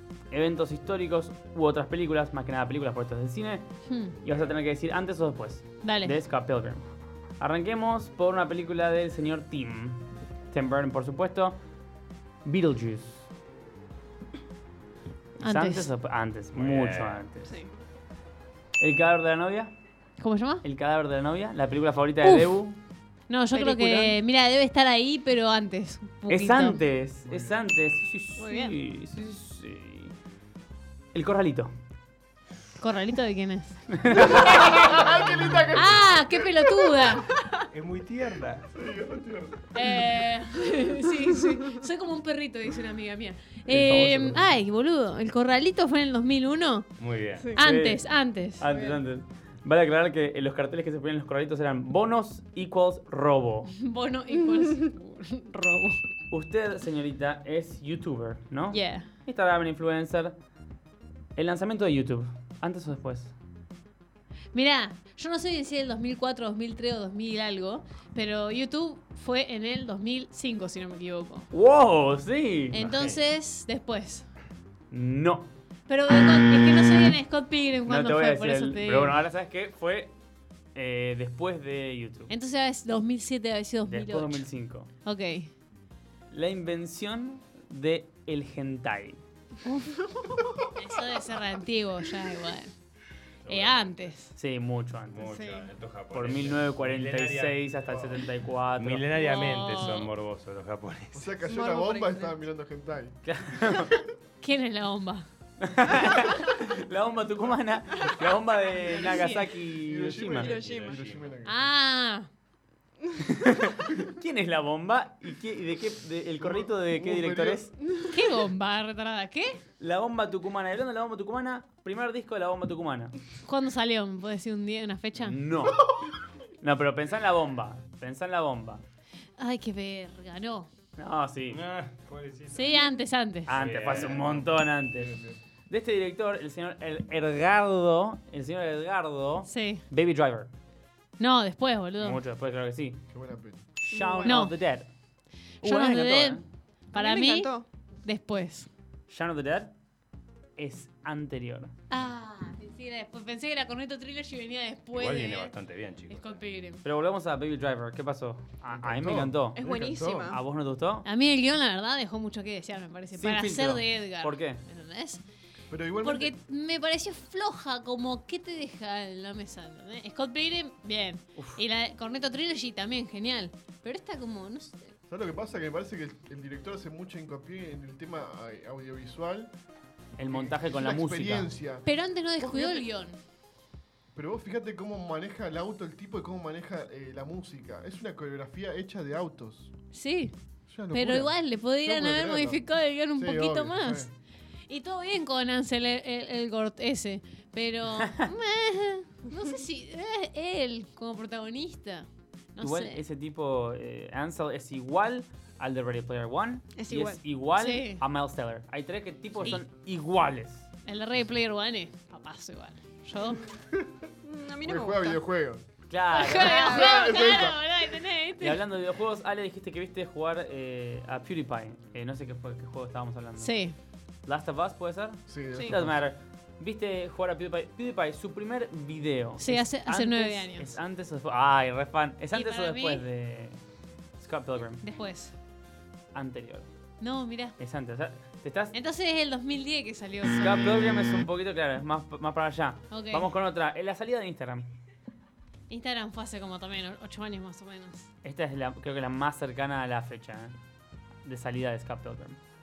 eventos históricos u otras películas, más que nada películas por esto es de cine, Hmm, y vas a tener que decir antes o después. Dale. De Scott Pilgrim. Arranquemos por una película del señor Tim. Tim Burton, por supuesto. Beetlejuice. ¿Es Antes. o- antes, Muy mucho bien. antes. Sí. El cadáver de la novia. ¿Cómo se llama? El cadáver de la novia, la película favorita de Uf. Debu. No, yo creo que, Peliculón. mira, debe estar ahí, pero antes. un Es poquito. antes, es antes. Sí, sí, Muy sí, bien. sí, sí. El corralito. ¿Corralito de quién es? ¡Ay, qué linda que ¡Ah! ¡Qué pelotuda! Es muy tierna. Eh, sí, sí. Soy como un perrito, dice una amiga mía. El Eh, famoso perrito. ay, boludo. ¿El corralito fue en el 2001? Muy bien. Antes, antes. Antes, antes. Vale aclarar que en los carteles que se ponían en los corralitos eran bonos equals robo. Bono equals robo. Usted, señorita, es youtuber, ¿no? Yeah. Instagram, influencer. El lanzamiento de YouTube, antes o después. Mirá, yo no sé bien si es el 2004, 2003 o 2000 algo, pero YouTube fue en el 2005, si no me equivoco. ¡Wow! Sí. Entonces, Eh. después. No. Pero de Scott- es que no sé bien Scott Pilgrim No cuándo te voy a decir. fue, por eso el- te Pero digo. bueno, ahora sabes que fue eh, después de YouTube. Entonces ya es 2007, debe haber sido Después 2005. 2008. Ok. La invención de el hentai. Eso debe ser re antiguo ya, igual. Eh, antes. Sí, mucho antes. Mucho. Sí. estos japoneses. Por 1946 hasta el 74. Milenariamente Oh. son morbosos los O japoneses. sea, cayó Morbo la por bomba y internet. estaban mirando hentai. ¿Quién es la bomba? La bomba tucumana, la bomba de Nagasaki y Hiroshima. Hiroshima. Hiroshima y Nagasaki. Ah, ¿Quién es la bomba? ¿Y, qué- y de qué, de- el corrito de qué Hubo un director periodo- es? qué bomba retardada. ¿Qué? La bomba tucumana. Y Hablando de la bomba tucumana, primer disco de la bomba tucumana. ¿Cuándo salió? ¿Me puedes decir un día, una fecha? No. No, pero pensá en la bomba. Pensá en la bomba. Ay, qué verga, no. No, sí. Ah, pobrecito. Sí, antes, antes. Antes, Bien. fue hace un montón antes. De este director, el señor el Edgardo, el señor Edgardo, Sí. Baby Driver. No, después, boludo. Mucho después, claro que sí. Qué buena peli. Shaun No. of the Dead. Shaun a of mí me the encantó, Dead. ¿eh? Para me mí, encantó. después. Shaun of the Dead es anterior. Ah, pensé que era después. Pensé que era Corneto Trilogy y venía después Igual de viene bastante bien, chicos. Scott Pilgrim. Pero volvemos a Baby Driver. ¿Qué pasó? A, a mí me Ah, encantó. encantó. Es Me buenísima. ¿A vos no te gustó? A mí el guión, la verdad, dejó mucho que desear, me parece. Sin para filtro. ser de Edgar. ¿Por qué? ¿Entendés? Pero igual. Porque me pareció floja, como ¿qué te deja en la mesa? ¿entendés? Scott Pilgrim, bien. Y la de Cornetto Trilogy también, genial. Pero esta como, no sé. ¿Sabes lo que pasa? Que me parece que el, el director hace mucho hincapié en el tema eh, audiovisual. El montaje Es con la una música. experiencia. Pero antes no descuidó fíjate- el guión. Pero vos fíjate cómo maneja el auto el tipo y cómo maneja eh, la música. Es una coreografía hecha de autos. Sí, Es una pero locura. igual le podrían No puedo haber creerlo. modificado el guión un Sí, poquito obvio, más. sí. Y todo bien con Ansel el, el- el Gort ese, pero meh, no sé si eh, él como protagonista. No igual sé. ese tipo, eh, Ansel, es igual al de Ready Player One. Es y igual. es igual Sí. a Miles Teller. Hay tres que tipos Sí. son iguales. El de Ready Player One es papazo igual. Yo. Mm, A mí Porque no me juega gusta. videojuegos. Claro. claro, es esa. boludo, ahí tenés, ¿viste? y hablando de videojuegos, Ale, dijiste que viste jugar eh, a PewDiePie. Eh, no sé qué, fue, qué juego estábamos hablando. Sí. Last of Us, ¿puede ser? Sí, de Sí. esos. Doesn't matter. ¿Viste jugar a PewDiePie? PewDiePie, su primer video. Sí, ¿es hace- hace antes- nueve años. ¿Es antes o después? Ay, re fan. ¿Es Y antes o para después mí- de Scott Pilgrim? Después. Anterior. No, mirá. Es antes. O sea, te estás... Entonces es el 2010 que salió. Scott Pilgrim es un poquito claro, es más, más para allá. Ok. Vamos con otra. En la salida de Instagram. Instagram fue hace como también 8 años más o menos. Esta es la, creo que la más cercana a la fecha ¿eh? de salida de Scott Pilgrim.